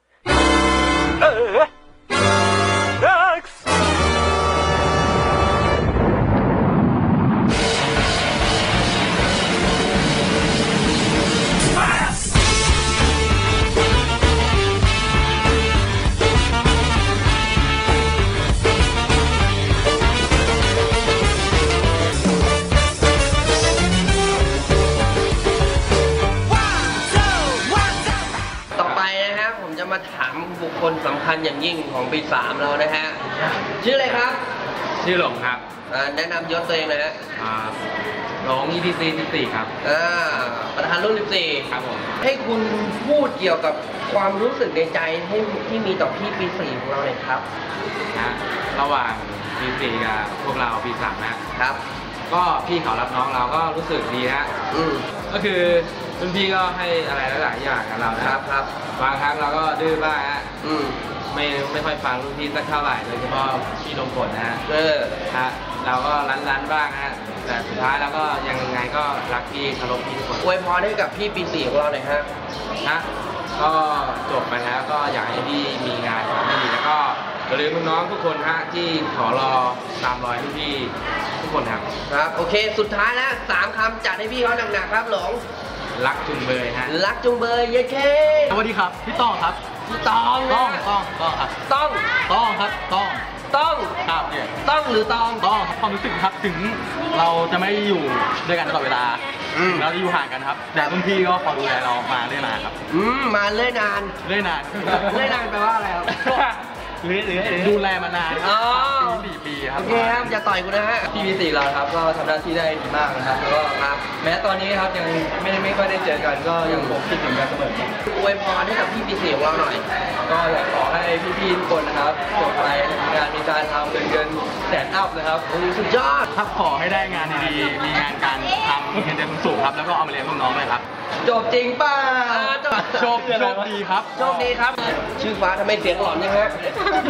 Uh. ปีสามเรานะฮะ ชื่ออะไรครับ ชื่อหลงครับอ่าแนะนำยศตัวเองนะฮะอ่าหลง ETC 14ครับ อ่าประธานรุ่นครับผม14ให้คุณพูดเกี่ยวกับความรู้สึกในใจให้ที่มีต่อพี่ปีสี่ของเราหน่อยครับนะระหว่างปี4กับพวกเราปี3นะครับ ก็พี่เขารับน้องเราก็รู้สึกดีฮะอืมก็คือรุ่นพี่ก็ให้อะไรหลายๆอย่างกับเรานะครับครับบางครั้งเราก็ดื้อบ้างฮะอืม ไม่ไม่ค่อยฟังรุ่นพี่สักเท่าไหร่โดยเฉพาะพี่ลมกดนะฮะเออฮะเราก็รันๆบ้างฮะแต่สุดท้ายเราก็ยังไงก็รักพี่เคารพพี่ทุกคนอวยพรให้กับพี่ปีสี่ของเราหน่อยฮะนะก็จบไปแล้วก็อยากให้พี่มีงานทำให้ดีแล้วก็อย่าลืมน้องๆทุกคนฮะที่ขอรอตามรอยที่พี่ทุกคนครับครับโอเค สุดท้ายแล้วสามคำจัดให้พี่เขาหนักๆครับหลงรักจุงเบยฮะรักจุงเบยเย้เคสวัสดีครับ พี่ต้องครับพี่ ตองต้องนะต้องต้องครับต้องต้องครับต้องต้องครับเนี่ยต้องหรือตองต้องครับความรู้สึกครับถึงเราจะไม่อยู่ด้วยกันตลอดเวลาอืมเราจะอยู่ห่างกันครับ แต่รุ่นพี่ก็คอยดูแลเรามาเรื่อยนานครับ อืมมาเลื่อยนาน เรื่อยนานเลื่อยนานแปลว่าอะไรครับ เรื่อยเรื่อยดูแลมานานคอ๋รัอบปีสี่ปีครัโอบเคครับ อย่าต่อยกูนะฮะพี่พีสี่เราครับ ก็ทำหน้าที่ได้ดีมากนะครับ แล้วก็ครับแม้ตอนนี้ครับยังไม่ไม่ค่อยได้เจอกัน ก็ยังคงคิดถึงกันเสมออวยพรให้กับพี่ปีสี่ของเราหน่อยก็อยากขอให้ พี่ๆทุกคนนะครับจบไปมีงานมีการทำเป็นเงินแสนอัพนะครับสุดยอดครับขอให้ได้งานดีๆ มีงานการทำมีเงินเดือนสูงๆครับ แล้วก็เอามาเลี้ยงน้องๆเลยครับ จบจริงป่ะโชคโชคดีครับ โชคดีครับ ชื่อฟ้าทำไมเสียงหลอนยังฮะ